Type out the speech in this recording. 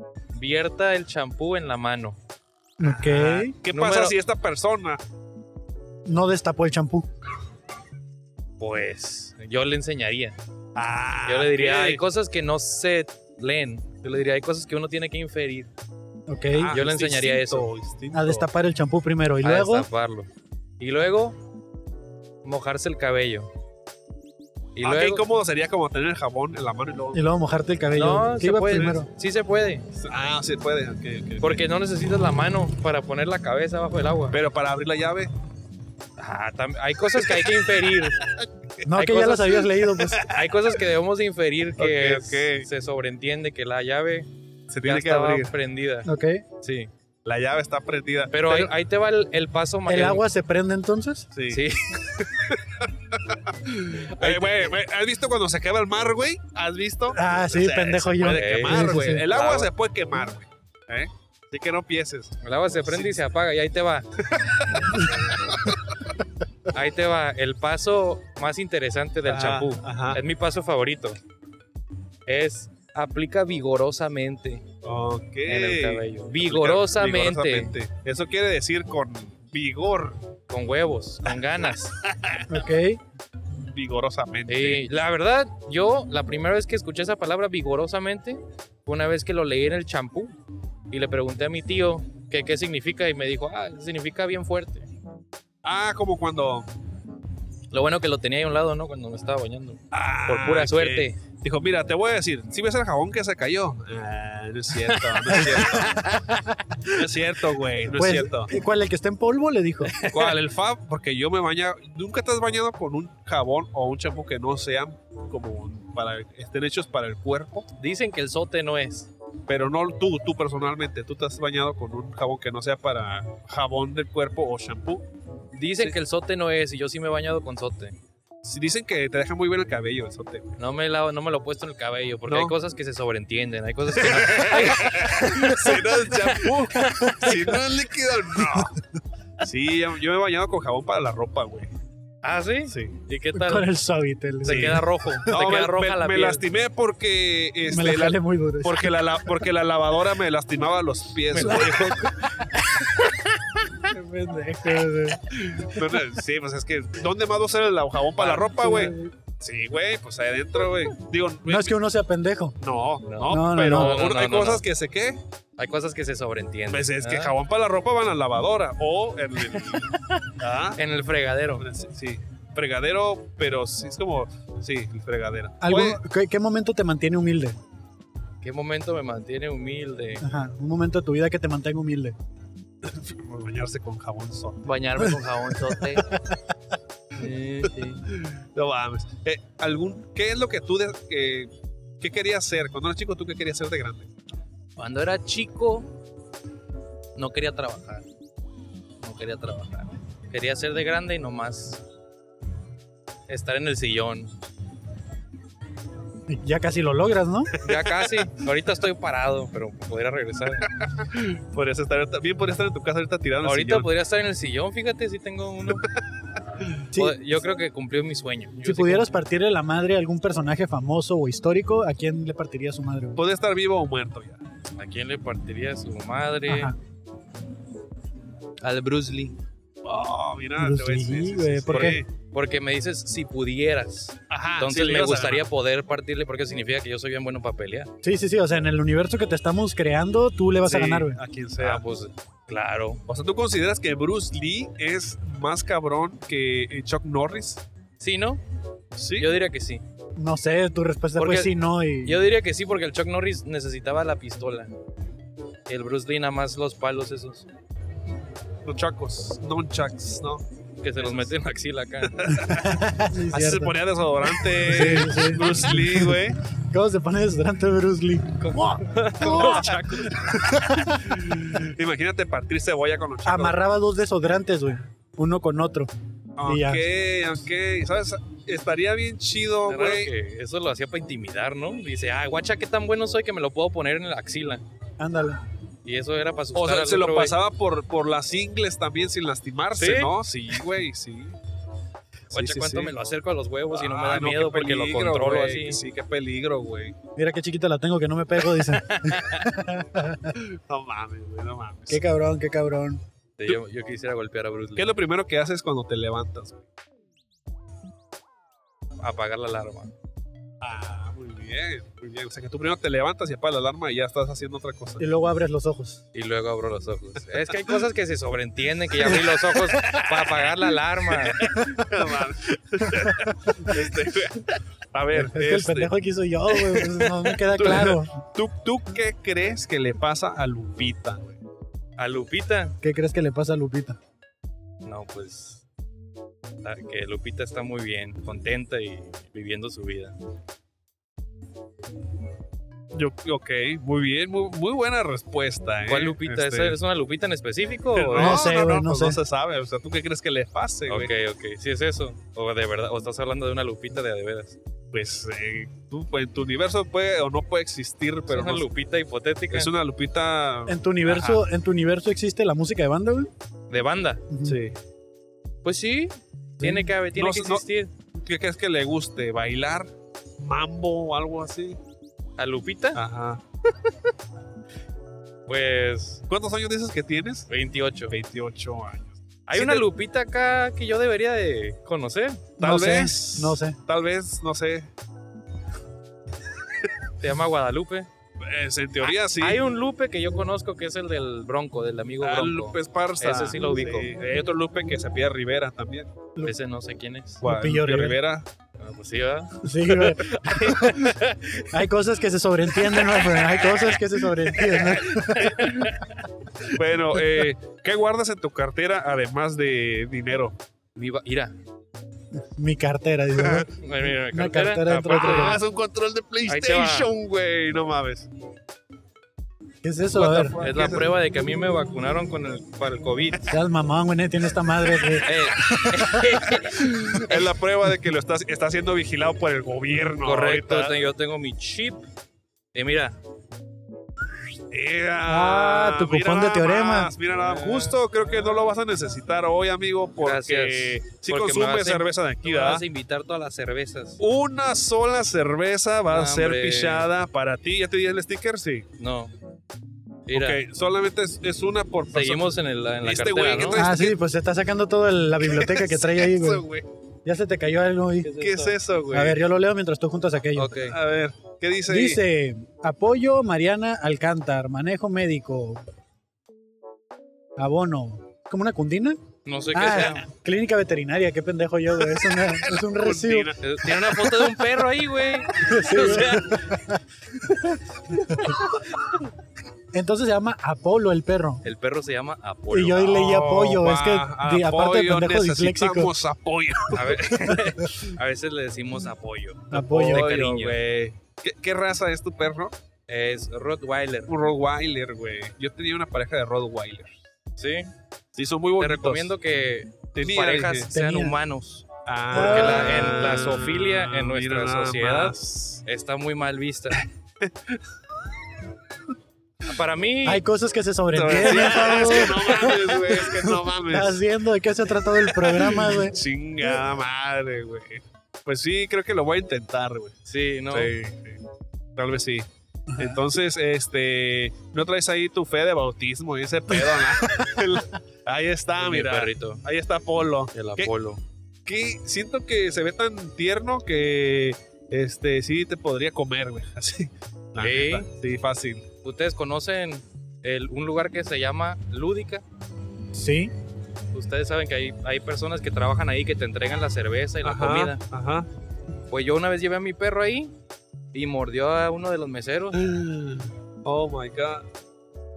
vierta el champú en la mano. Ok. Ah, ¿Qué Número- pasa si esta persona? No destapó el champú. Pues yo le enseñaría. Ah, Yo le diría, ok. hay cosas que no se leen. Yo le diría, hay cosas que uno tiene que inferir. Ok. Ah, yo le es enseñaría distinto, distinto. a destapar el champú primero y a luego. destaparlo. Y luego, mojarse el cabello. Y Ah, qué luego... incómodo sería como tener el jabón en la mano y luego. Y luego mojarte el cabello. No, ¿Qué se iba puede. primero? Sí se puede. Ah, se puede. ok, ok, ok. Porque no necesitas la mano para poner la cabeza bajo el agua. Pero para abrir la llave. Ah, tam- hay cosas que hay que inferir. No, Hay que ya cosas- las habías leído, pues. Hay cosas que debemos de inferir que Ok, es- ok. se sobreentiende que la llave Se ya tiene que estaba abrir. prendida. Ok. Sí. La llave está prendida. Pero, ahí, ahí te va el, el paso más. ¿El agua se prende entonces? Sí. Sí. Eh, güey, güey, ¿Has visto cuando se quema el mar, güey? ¿Has visto? Ah, sí, Se- pendejo se yo. Puede Sí, quemar, sí, sí, güey. sí. Ah, El agua Agua. se puede quemar, güey. ¿Eh? Así que no empieces. El agua se prende y se apaga y ahí te va. ahí te va el paso más interesante del Ah, Ajá, champú. Ajá. Es mi paso favorito. Es aplica vigorosamente Ok. en el cabello. Aplica- Vigorosamente. vigorosamente. Eso quiere decir con vigor. Con huevos, con ganas. Ok. Vigorosamente. Sí, la verdad, yo la primera vez que escuché esa palabra vigorosamente fue una vez que lo leí en el champú y le pregunté a mi tío que qué significa y me dijo, ah, significa bien fuerte. Ah, como cuando. Lo bueno que lo tenía ahí a un lado, ¿no? Cuando me estaba bañando. Ah, Por pura ok. suerte. Dijo, mira, te voy a decir, si ves el jabón que se cayó? Ah, no es cierto, no es cierto. no es cierto, güey, no Pues, es cierto. ¿y ¿Cuál? ¿El que está en polvo? Le dijo. ¿Cuál? El Fab, porque yo me baño. Nunca te has bañado con un jabón o un champú que no sean como para. estén hechos para el cuerpo. Dicen que el sote no es. Pero no tú, tú personalmente, tú te has bañado con un jabón que no sea para jabón del cuerpo o shampoo. Dicen Sí. que el sote no es y yo sí me he bañado con sote. Si dicen que te deja muy bien el cabello, el sote. güey. No me, la- no me lo he puesto en el cabello porque No. hay cosas que se sobreentienden, hay cosas que no. si no es champú, si no es líquido, no. Sí, yo yo me he bañado con jabón para la ropa, güey. ¿Ah, sí? Sí. ¿Y qué Con tal? el suavitel. Se Sí. queda rojo, se No, queda me, roja me- la me piel. lastimé porque Me este, la la- jale muy duro. porque la, la- porque la lavadora me lastimaba los pies. güey. Qué pendejo, güey. Entonces, sí, pues es que ¿dónde más va a usar el jabón para la ropa, güey? Sí, güey, pues ahí adentro, güey. Digo, No es que uno sea pendejo. no, no, No, no, pero no. uno- No, no, hay no, cosas no. que se que Hay cosas que se sobreentienden. pues es que Ah. jabón para la ropa van a la lavadora o en el, ah, En el fregadero. sí, sí, fregadero, pero sí es como sí, el fregadero. ¿Algo, Oye, ¿qué, qué momento te mantiene humilde? ¿Qué momento me mantiene humilde? Ajá. Un momento de tu vida que te mantenga humilde. bañarse con jabón sol. Bañarme con jabón sote. Sí, sí. No mames. Eh, algún ¿qué es lo que tú de- que- qué querías ser? Cuando eras chico tú qué querías ser de grande? Cuando era chico, no quería trabajar. No quería trabajar. Quería ser de grande y nomás estar en el sillón. Y Ya casi lo logras, ¿no? Ya casi. Ahorita estoy parado, pero podría regresar. Podrías estar ahorita- bien podrías estar en tu casa ahorita tirando Ahorita pues podría estar en el sillón, fíjate si tengo uno. Sí. Pod- Yo creo que cumplió mi sueño. Yo Si sí pudieras partirle la madre a algún personaje famoso o histórico, ¿a quién le partiría su madre? güey? Podría estar vivo o muerto ya. cum- ¿A quién le partiría su madre? Ajá. Al Bruce Lee. Oh, mira, Bruce te voy a decir, Lee, sí, sí, güey, sí, ¿por sí. qué? Porque me dices, si pudieras. Ajá, Entonces Ah, sí, le me ibas a gustaría ganar. poder partirle porque significa que yo soy bien bueno para pelear. Sí, sí, sí. O sea, en el universo que te estamos creando, tú le vas a Sí, ganar, güey. A quien sea. Ah, pues claro. O sea, ¿tú consideras que Bruce Lee es más cabrón que eh, Chuck Norris? ¿Sí, no? Sí. Yo diría que sí. No sé, tu respuesta fue Porque sí, no. Y... Yo diría que sí porque el Chuck Norris necesitaba la pistola. El Bruce Lee nada más los palos esos Los chacos, no chucks, ¿no? que se los meten en la axila acá. Sí, Así se cierto. ponía desodorante Bruce Lee, güey. ¿Cómo se pone desodorante Bruce Lee? Con los chacos. Imagínate partir cebolla con los chacos. Amarraba dos desodorantes, güey. Uno con otro. y ya. Ok, ok. ¿Sabes? Estaría bien chido, Qué raro güey. que eso lo hacía para intimidar, ¿no? Dice, ah, guacha, qué tan bueno soy que me lo puedo poner en la axila. Ándale. Y eso era para asustar O sea, al se lo otro güey. pasaba por, por las ingles también sin lastimarse, ¿Sí? ¿no? Sí, güey, sí. Guacha, sí, cuánto sí. me lo acerco a los huevos y no me Ah, da qué miedo porque lo peligro, controlo güey. así. Sí, qué peligro, güey. Mira qué chiquita la tengo que no me pego, dice. No mames, güey, no mames. qué ¿Qué, cabrón, qué cabrón. Sí, Yo, yo quisiera golpear a Bruce es Lee. lo primero que haces cuando te levantas, güey? Apagar la alarma. Ah, muy bien, muy bien. O sea que tú primero te levantas y apagas la alarma y ya estás haciendo otra cosa. Y luego abres los ojos. Y luego abro los ojos. Es que hay cosas que se sobreentienden, que ya abrí los ojos para apagar la alarma. No mames. Este, güey. a ver, Es que el este, pendejo aquí soy yo, güey. pues, no me queda Tú- claro. ¿tú, ¿tú qué crees que le pasa a Lupita, güey? A Lupita. ¿Qué crees que le pasa a Lupita? No, pues. la- Que Lupita está muy bien, contenta y viviendo su vida. Yo, ok, muy bien, muy, muy buena respuesta. ¿eh? ¿Cuál Lupita? Este, ¿Esa ¿Es una Lupita en específico? No, o No no, sé, no, güey, no pues sé. no se sabe. O sea, ¿tú qué crees que le pase, güey? Ok, ok, sí es eso. O de verdad, o estás hablando de una lupita de a de veras. Pues eh, tú, pues, en tu universo puede o no puede existir, Pero pero es una no- lupita hipotética es una lupita. ¿En tu universo, en tu universo existe la música de banda, güey? de banda. Ujú. Sí. Pues sí, tiene que haber, tiene No, que no- existir. ¿Qué crees que le guste? ¿Bailar? ¿Mambo o algo así? ¿A Lupita? Ajá. Pues ¿Cuántos años dices que tienes? 28. 28 años. Hay Ah, Sí una te- lupita acá que yo debería de conocer. Tal no vez. sé, no sé. Tal vez, no sé. Se llama Guadalupe. Pues, en teoría sí. Hay un Lupe que yo conozco que es el del Bronco, del amigo Ah, Bronco. Lupe Esparza. Ese sí lo ubico. Hay otro Lupe que se pide Rivera también. Ese no sé quién es. Lupillo Guadalupe Rivera. Rivera. Ah, pues sí, ¿verdad? Sí, güey. hay cosas que se sobreentienden, güey, pero hay cosas que se sobreentienden. Bueno, eh, ¿qué guardas en tu cartera además de dinero? Mi ba- Mira, Mi cartera, dice. güey. mira, mira, Una cartera. cartera dentro de otra. Ah, cartera. es un control de Ahí te va. PlayStation, güey. No mames. ¿Qué es eso? A ver, Es la prueba de que a mí me vacunaron con el, para el COVID. seas mamón, güey, nadie tiene esta madre, güey. Eh, Es la prueba de que lo estás, está siendo vigilado por el gobierno. Correcto, ahorita. te- yo tengo mi chip. Y mira, Ea, Ah, tu mira cupón de nada teorema. más, mira, nada, justo creo que no lo vas a necesitar hoy, amigo, porque Gracias. si Porque me consumes vas a- cerveza de tú aquí, me ¿verdad? vas a invitar todas las cervezas. Una sola cerveza va a ser Hombre. pichada para ti. ¿Ya te di el sticker? Sí. No. Mira, Ok, solamente es, es una por persona. seguimos en, el, en la Este cartera, güey que ¿no? traes- Ah, sí, pues está sacando toda la biblioteca que trae ahí, Eso, güey. güey. Ya se te cayó algo ahí. ¿Qué es eso, güey? A ver, yo lo leo mientras tú juntas aquello. Ok. A ver, ¿qué dice? ahí? Dice, apoyo Mariana Alcántar, manejo médico, abono. ¿Como una cundina? No sé qué Ah, clínica veterinaria, qué pendejo yo, güey. Es, una- es un recibo. Cundina. sea. Eh, Tiene una foto de un perro ahí, güey. Sí, O güey. sea, Entonces se llama Apolo el perro. el perro se llama Apolo. Y yo leí apoyo, Oh, es que va, di- aparte de apoyo, pendejo disléxico. necesitamos apoyo. A, ve- a veces le decimos apoyo. Apoyo. De cariño. güey. ¿Qué, ¿Qué raza es tu perro? Es Rottweiler. Un Rottweiler, güey. Yo tenía una pareja de Rottweiler. Sí. Sí, son muy Te bonitos. recomiendo que tus Tenía, parejas dije. sean Tenía. humanos. Ah, Porque la- en la zoofilia, en mira nuestra nada sociedad, más. Está muy mal vista. Para mí, Hay cosas que se Sí, sobreentienden. es cabrón. que no mames, güey. Es que no Estás mames. viendo de qué se ha tratado el programa, güey. Chingada madre, güey. Pues sí, creo que lo voy a intentar, güey. sí, no. Sí, sí. Tal vez sí. Entonces, este, no traes ahí tu fe de bautismo y ese pedo, ¿no? Ahí está, Es mi mira. perrito. Ahí está Polo. El ¿Qué? Apolo. que siento que se ve tan tierno que este sí te podría comer, güey. Así. La Sí. neta, sí, fácil. ¿Ustedes conocen el- un lugar que se llama Lúdica? Sí. Ustedes saben que hay, hay personas que trabajan ahí que te entregan la cerveza y la Ajá, comida. Ajá. Pues yo una vez llevé a mi perro ahí y mordió a uno de los meseros. Oh my god.